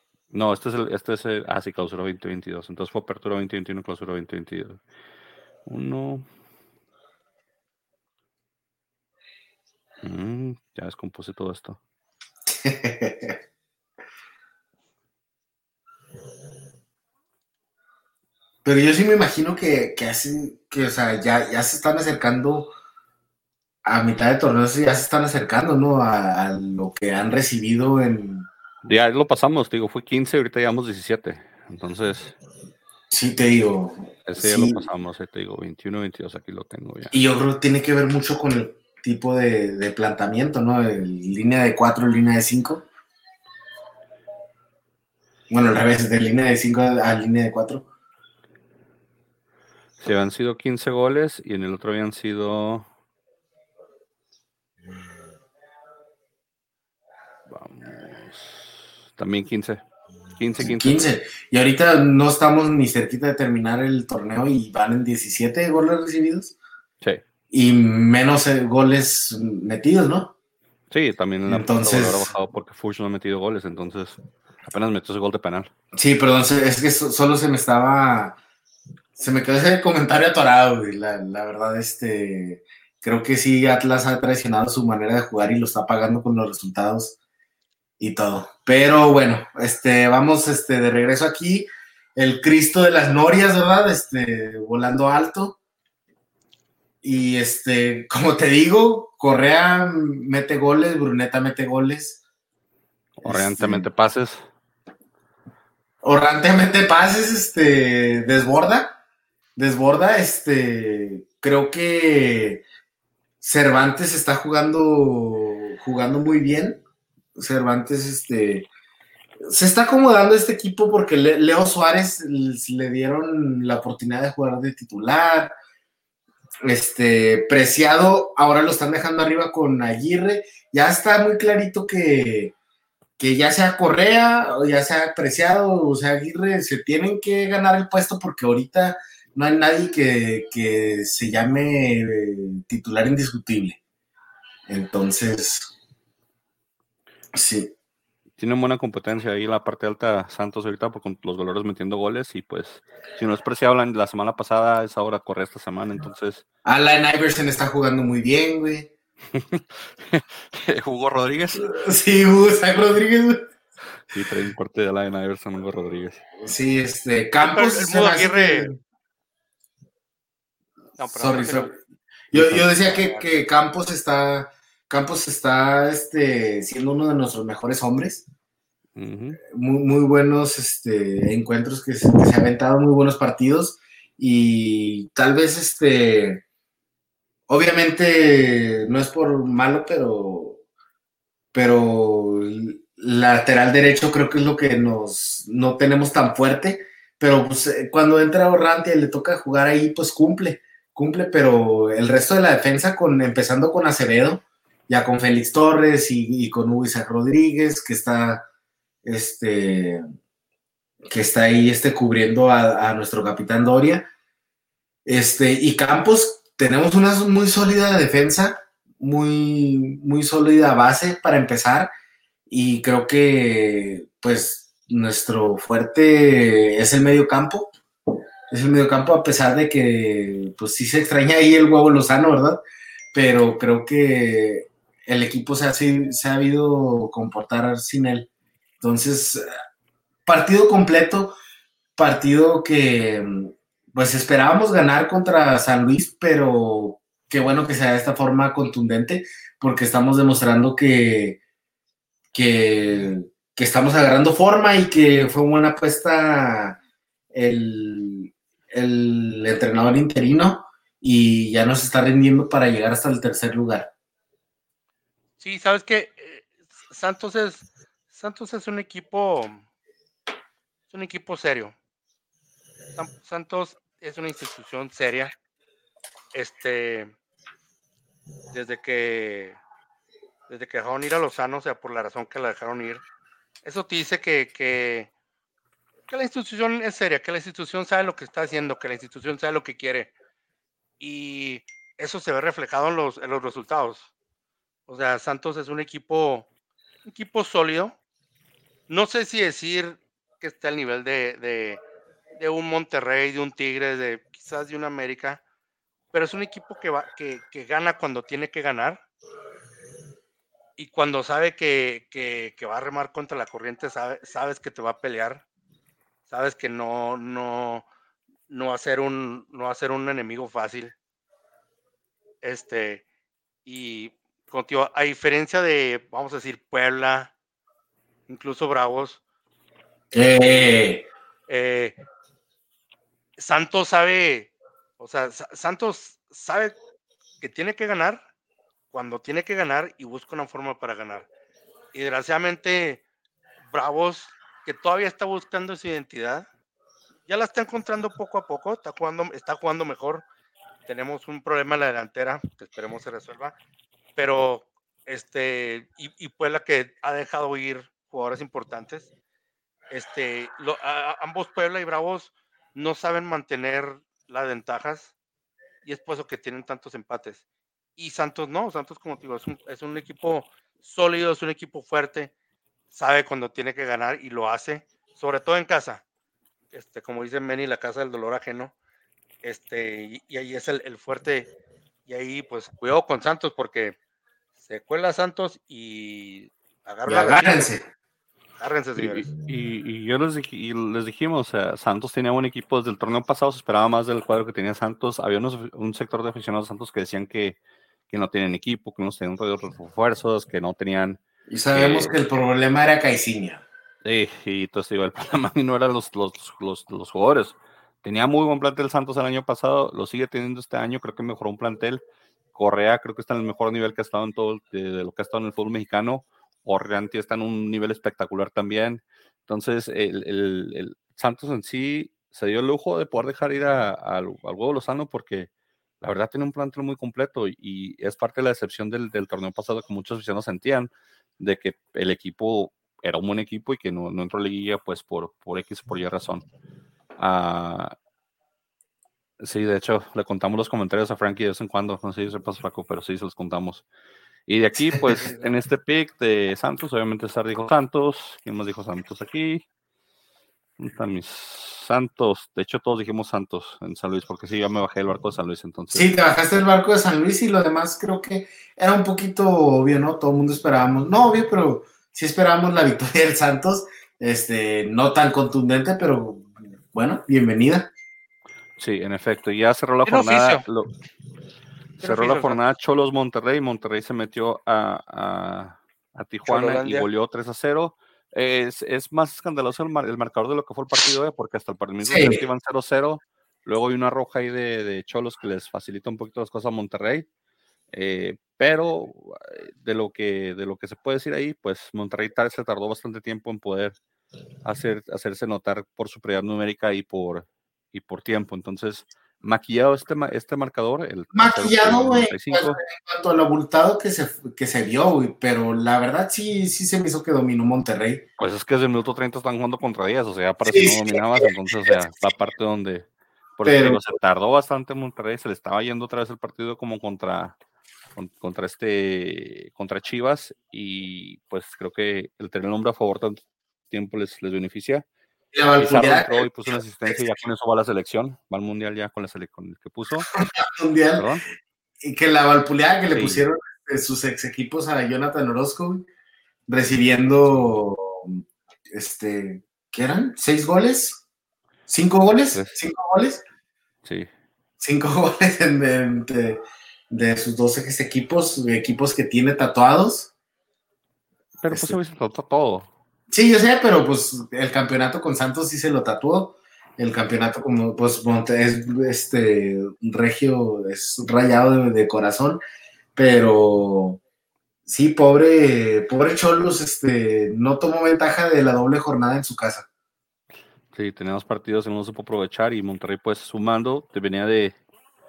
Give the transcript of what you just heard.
No, este es el, este es el, ah, sí, clausura 2022. Entonces fue apertura 2021, clausura 2022. Uno. Mm, ya descompuse todo esto. Pero yo sí me imagino que, que hacen, que, o sea, ya, ya se están acercando a mitad de torneos ya se están acercando, ¿no? A, lo que han recibido en... Ya lo pasamos, digo, fue 15, ahorita llevamos 17, entonces... Sí, te digo. Ese ya lo pasamos, te digo, 21, 22, aquí lo tengo ya. Y yo creo que tiene que ver mucho con el tipo de, de planteamiento, ¿no? El, línea de 4, línea de 5. Bueno, al revés, de línea de 5 a, línea de 4. Se han sido 15 goles y en el otro habían sido También 15. 15, 15. 15. Y ahorita no estamos ni cerquita de terminar el torneo y van en 17 goles recibidos. Sí. Y menos eh, goles metidos, ¿no? Sí, también en entonces, ha bajado porque Fuchs no ha metido goles, entonces apenas metió ese gol de penal. Sí, pero es que solo se me estaba. Se me quedó ese comentario atorado, La, la verdad, este. Creo que sí, Atlas ha traicionado su manera de jugar y lo está pagando con los resultados y todo. Pero bueno, este, vamos este, de regreso aquí. El Cristo de las Norias, ¿verdad? Este, volando alto. Y este, como te digo, Correa mete goles, Bruneta mete goles. Orrantemente este, pases. Orrantemente pases, este, desborda. Desborda, este, creo que Cervantes está jugando, jugando muy bien. Cervantes, este, se está acomodando este equipo porque Leo Suárez le dieron la oportunidad de jugar de titular. Este, Preciado, ahora lo están dejando arriba con Aguirre. Ya está muy clarito que, que ya sea Correa, o ya sea Preciado, o sea Aguirre, se tienen que ganar el puesto porque ahorita no hay nadie que, se llame eh, titular indiscutible. Entonces, sí. Tienen buena competencia ahí la parte alta Santos ahorita con los valores metiendo goles y pues si no es preciado la, semana pasada es ahora Correa esta semana, entonces... Alan Iverson está jugando muy bien, güey. Hugo Rodríguez. Sí, Hugo Rodríguez. Sí, trae un corte de Alan Iverson, Hugo Rodríguez. Sí, este, Campos. El, yo, decía que, Campos está, Campos está este, siendo uno de nuestros mejores hombres. muy, buenos este, encuentros que se, que se ha aventado, muy buenos partidos. Y tal vez este. Obviamente no es por malo, pero. Pero lateral derecho creo que es lo que nos no tenemos tan fuerte. Pero pues, eh, cuando entra Orrante y le toca jugar ahí, pues cumple cumple, pero el resto de la defensa, con, empezando con Acevedo, ya con Félix Torres y, con Hugo Rodríguez, que está, este, que está ahí este, cubriendo a, nuestro capitán Doria. Este, y Campos, tenemos una muy sólida defensa, muy, muy sólida base para empezar, y creo que, pues, nuestro fuerte es el medio campo es el mediocampo, a pesar de que, pues sí se extraña ahí el huevo Lozano, ¿verdad? Pero creo que el equipo se ha sabido comportar sin él. Entonces, partido completo, partido que, pues esperábamos ganar contra San Luis, pero qué bueno que sea de esta forma contundente, porque estamos demostrando que, que, estamos agarrando forma y que fue una buena apuesta el, el entrenador interino y ya nos está rindiendo para llegar hasta el tercer lugar. Sí, sabes que eh, Santos es Santos es un equipo es un equipo serio. Santos es una institución seria. Este desde que desde que dejaron ir a Lozano, o sea, por la razón que la dejaron ir, eso te dice que, que que la institución es seria, que la institución sabe lo que está haciendo, que la institución sabe lo que quiere. Y eso se ve reflejado en los, en los resultados. O sea, Santos es un equipo, un equipo sólido. No sé si decir que está al nivel de, de, un Monterrey, de un Tigre, de quizás de un América, pero es un equipo que, va, que, que gana cuando tiene que ganar y cuando sabe que, que, que, va a remar contra la corriente, sabe, sabes que te va a pelear sabes que no, no, no va a ser un, no va a ser un enemigo fácil. Este, y contigo, a diferencia de, vamos a decir, Puebla, incluso Bravos, eh. Eh, Santos sabe, o sea, Santos sabe que tiene que ganar cuando tiene que ganar y busca una forma para ganar. Y desgraciadamente, Bravos que todavía está buscando su identidad. Ya la está encontrando poco a poco, está jugando, está jugando mejor. Tenemos un problema en la delantera que esperemos se resuelva, pero este, y, y Puebla que ha dejado ir jugadores importantes. Este, ambos Puebla y Bravos no saben mantener las ventajas y es por eso que tienen tantos empates. Y Santos no, Santos como te digo, es un, es un equipo sólido, es un equipo fuerte, sabe cuando tiene que ganar y lo hace, sobre todo en casa. Este, como dice Meni, la casa del dolor ajeno. Este, y, ahí es el, fuerte. Y ahí, pues, cuidado con Santos porque se cuela Santos y agarra agárrense. Agárrense, señores. Y, yo les, les dijimos, Santos tenía buen equipo desde el torneo pasado, se esperaba más del cuadro que tenía Santos. Había un sector de aficionados de Santos que decían que, que no tienen equipo, que no tenían refuerzos, que no tenían y sabemos que el problema era Caiciña. Sí, y entonces digo, el problema no eran los, los, los, los, jugadores. Tenía muy buen plantel Santos el año pasado, lo sigue teniendo este año, creo que mejoró un plantel. Correa creo que está en el mejor nivel que ha estado en todo lo que ha estado en el fútbol mexicano. Orreanti está en un nivel espectacular también. Entonces, el, el, el Santos en sí se dio el lujo de poder dejar ir al huevo Lozano porque la verdad tiene un plantel muy completo y, es parte de la decepción del, del torneo pasado que muchos aficionados sentían de que el equipo era un buen equipo y que no, entró a liguilla pues por, por X por Y razón. Ah, sí, de hecho, le contamos los comentarios a Frankie de vez en cuando, no sé si sepas Paco, pero sí se los contamos. Y de aquí, pues, en este pick de Santos, obviamente Sar dijo Santos. ¿Quién más dijo Santos aquí? ¿Dónde están mis Santos? De hecho, todos dijimos Santos en San Luis, porque sí, yo me bajé del barco de San Luis, entonces. Sí, te bajaste del barco de San Luis y lo demás creo que era un poquito obvio, ¿no? Todo el mundo esperábamos, no obvio, pero sí esperábamos la victoria del Santos. Este, no tan contundente, pero bueno, bienvenida. Sí, en efecto, ya cerró la jornada. Lo, cerró la jornada Cholos Monterrey. Monterrey se metió a, a, a Tijuana y volvió 3 a 0. Es, es más escandaloso el, mar, el, marcador de lo que fue el partido, ¿eh? porque hasta el partido sí. iban 0-0. Luego hay una roja ahí de, de, Cholos que les facilita un poquito las cosas a Monterrey. Eh, pero de lo, que, de lo que se puede decir ahí, pues Monterrey se tardó bastante tiempo en poder hacer, hacerse notar por superioridad numérica y por, y por tiempo. Entonces, maquillado este, este marcador. El maquillado, güey. En cuanto a lo abultado que se, que se vio, güey. Pero la verdad sí, sí se me hizo que dominó Monterrey. Pues es que desde el minuto 30 están jugando contra 10, o sea, parece sí, que no dominabas. Sí, entonces, o sea, la parte donde. Por pero, se tardó bastante Monterrey, se le estaba yendo otra vez el partido como contra, contra este contra Chivas y pues creo que el tener el hombre a favor tanto tiempo les, les beneficia entró y puso una asistencia y ya con eso va a la selección, va al mundial ya con, la sele con el que puso. mundial. ¿Perdón? Y que la valpuleada que le sí. pusieron de sus ex equipos a Jonathan Orozco, recibiendo, este, ¿qué eran? ¿Seis goles? ¿Cinco goles? Pues, ¿Cinco goles? Sí. Cinco goles en, de, de, sus dos ex equipos, equipos que tiene tatuados. Pero pues este, se hizo todo. Sí, yo sé, pero pues el campeonato con Santos sí se lo tatuó. El campeonato como pues es este regio, es rayado de, corazón, pero sí, pobre, pobre Cholos, este, no tomó ventaja de la doble jornada en su casa. Sí, teníamos partidos no supo aprovechar y Monterrey pues sumando, te venía de,